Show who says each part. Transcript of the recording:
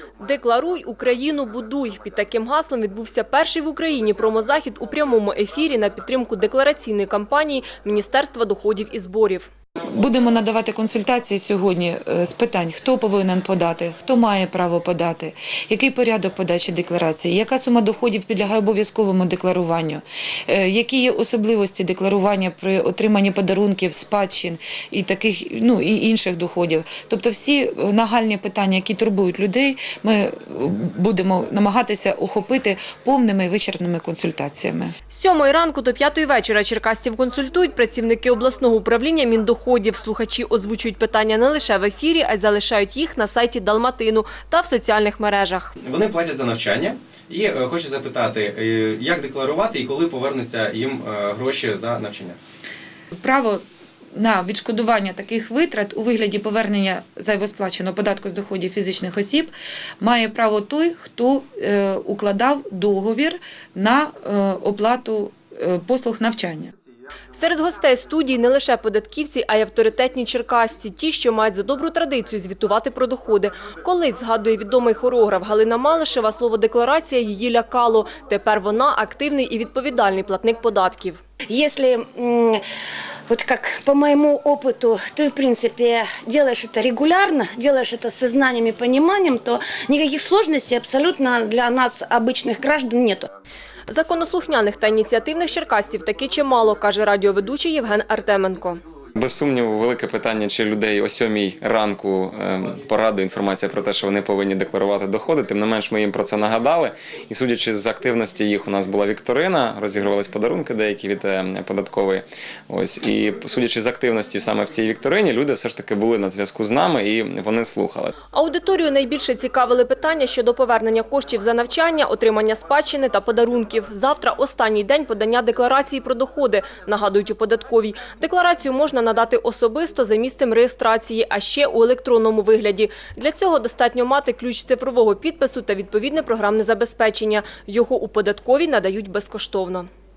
Speaker 1: Декларуй Україну, будуй. Під таким гаслом відбувся перший в Україні промозахід у прямому ефірі на підтримку деклараційної кампанії Міністерства доходів і зборів.
Speaker 2: Будемо надавати консультації сьогодні е, з питань, хто повинен подати, хто має право подати, який порядок подачі декларації, яка сума доходів підлягає обов'язковому декларуванню, е, які є особливості декларування при отриманні подарунків, спадщин і таких ну і інших доходів. Тобто, всі е, нагальні питання, які турбують людей, ми будемо намагатися охопити повними вичерпними консультаціями.
Speaker 1: З сьомої ранку до п'ятої вечора черкастів консультують працівники обласного управління міндоходів. Слухачі озвучують питання не лише в ефірі, а й залишають їх на сайті Далматину та в соціальних мережах.
Speaker 3: Вони платять за навчання і е, хочу запитати, е, як декларувати і коли повернуться їм е, гроші за навчання.
Speaker 2: Право на відшкодування таких витрат у вигляді повернення зайвосплаченого податку з доходів фізичних осіб має право той, хто укладав договір на оплату послуг навчання.
Speaker 1: Серед гостей студії не лише податківці, а й авторитетні черкасці, ті, що мають за добру традицію звітувати про доходи. Колись, згадує відомий хорограф Галина Малишева, слово «декларація» її лякало. Тепер вона активний і відповідальний платник податків.
Speaker 4: М, вот как по моему опыту, ты, в принципе, делаешь это регулярно, делаешь это со знанием и пониманием, то никаких сложностей абсолютно для нас, обычных граждан, нету.
Speaker 1: Законослухняних та ініціативних черкасців таки чимало, каже радіоведучий Євген Артеменко.
Speaker 5: Без сумніву, велике питання, чи людей о сьомій ранку ем, порадує інформація про те, що вони повинні декларувати доходи. Тим не менш, ми їм про це нагадали. І судячи з активності їх, у нас була вікторина, розігрувались подарунки деякі від е, податкової. Ось і судячи з активності саме в цій вікторині, люди все ж таки були на зв'язку з нами і вони слухали.
Speaker 1: Аудиторію найбільше цікавили питання щодо повернення коштів за навчання, отримання спадщини та подарунків. Завтра останній день подання декларації про доходи, нагадують у податковій. Декларацію можна надати особисто за місцем реєстрації, а ще у електронному вигляді. Для цього достатньо мати ключ цифрового підпису та відповідне програмне забезпечення. Його у податковій надають безкоштовно.